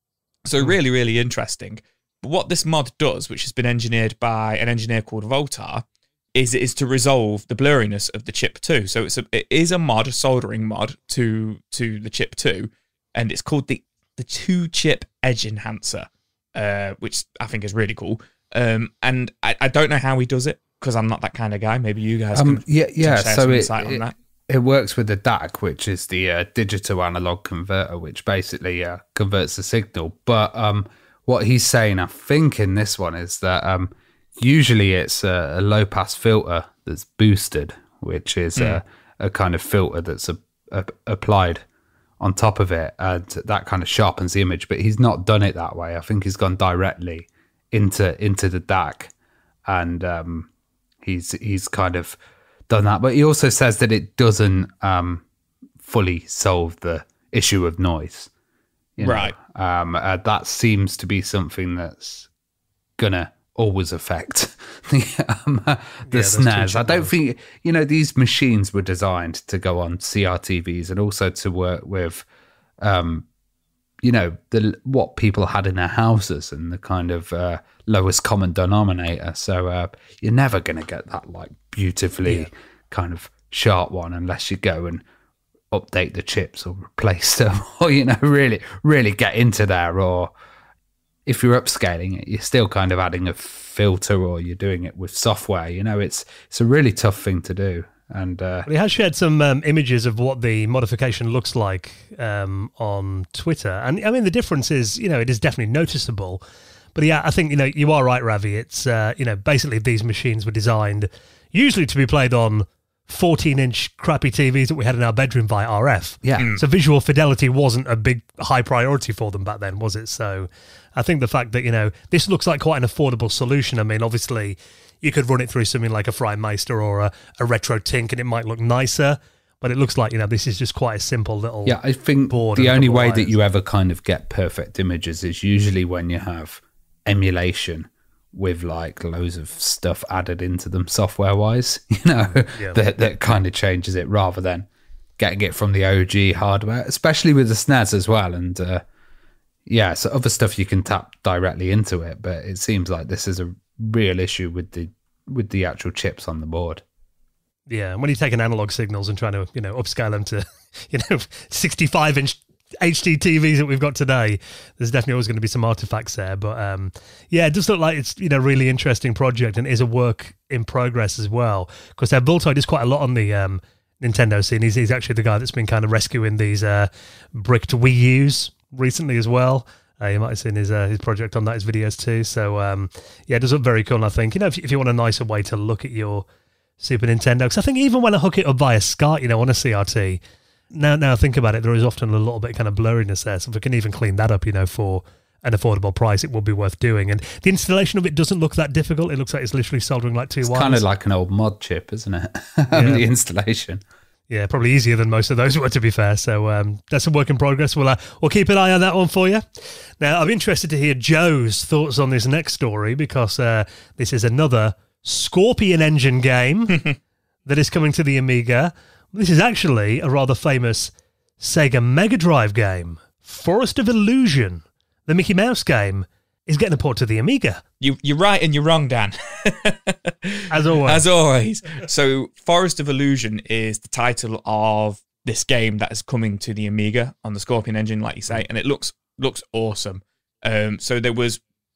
So Hmm. really, really interesting. But what this mod does, which has been engineered by an engineer called Voultar, is is to resolve the blurriness of the chip two. So it's a it is a mod, a soldering mod to to the chip two, and it's called the the two chip edge enhancer, uh, which I think is really cool. Um, and I, I don't know how he does it because I'm not that kind of guy. Maybe you guys Um, can yeah, yeah. share So some it, insight on it, that. it works with the DAC, which is the uh, digital analog converter, which basically uh, converts the signal. But um, what he's saying, I think, in this one is that um, usually it's a, a low pass filter that's boosted, which is a, a kind of filter that's a, a, applied on top of it, and that kind of sharpens the image. But he's not done it that way. I think he's gone directly into into the DAC, and um, he's he's kind of done that. But he also says that it doesn't um, fully solve the issue of noise. you know. Right. Um, uh, that seems to be something that's gonna always affect the um, uh, the two snares. I don't think you know these machines were designed to go on CRTVs and also to work with, um, you know, the what people had in their houses and the kind of uh, lowest common denominator. So uh, you're never going to get that like beautifully kind of sharp one unless you go and update the chips or replace them or you know really really get into there or if you're upscaling it you're still kind of adding a filter or you're doing it with software you know it's it's a really tough thing to do and uh But he has shared some um, images of what the modification looks like um, on Twitter, and I mean the difference is, you know, it is definitely noticeable. But yeah, I think you know you are right, Ravi. It's uh, you know basically these machines were designed usually to be played on 14-inch crappy TVs that we had in our bedroom via RF. yeah So visual fidelity wasn't a big high priority for them back then, was it? So I think the fact that, you know, this looks like quite an affordable solution. I mean, obviously you could run it through something like a FrameMeister or a, a RetroTINK and it might look nicer, but it looks like, you know, this is just quite a simple little Yeah, I think board the only way that you ever kind of get perfect images is usually when you have emulation with like loads of stuff added into them software wise, you know, Yeah. that, that kind of changes it rather than getting it from the OG hardware, especially with the SNES as well. And uh, yeah, so other stuff you can tap directly into it, but it seems like this is a real issue with the with the actual chips on the board. Yeah, and when you're taking analog signals and trying to, you know, upscale them to, you know, 65 inch HD TVs that we've got today, there's definitely always going to be some artifacts there. But um, yeah, it does look like it's, you know, really interesting project and is a work in progress as well. Because uh, Voultar is quite a lot on the um, Nintendo scene. He's, he's actually the guy that's been kind of rescuing these uh, bricked Wii U's recently as well. Uh, you might have seen his uh, his project on that, his videos too. So um, yeah, it does look very cool. And I think you know if, if you want a nicer way to look at your Super Nintendo, because I think even when I hook it up via SCART, you know, on a CRT, now now I think about it, there is often a little bit kind of blurriness there. So if we can even clean that up, you know, for an affordable price, it will be worth doing. And the installation of it doesn't look that difficult. It looks like it's literally soldering like two It's wires. kind of like an old mod chip, isn't it? the installation. Yeah, probably easier than most of those were, to be fair. So um, that's a work in progress. We'll uh, we'll keep an eye on that one for you. Now, I'm interested to hear Joe's thoughts on this next story because uh, this is another Scorpion Engine game that is coming to the Amiga. This is actually a rather famous Sega Mega Drive game, Forest of Illusion. The Mickey Mouse game is getting a port to the Amiga, You, you're right and you're wrong, Dan. as always. As always. So, Forest of Illusion is the title of this game that is coming to the Amiga on the Scorpion engine, like you say, and it looks looks awesome. Um, so there was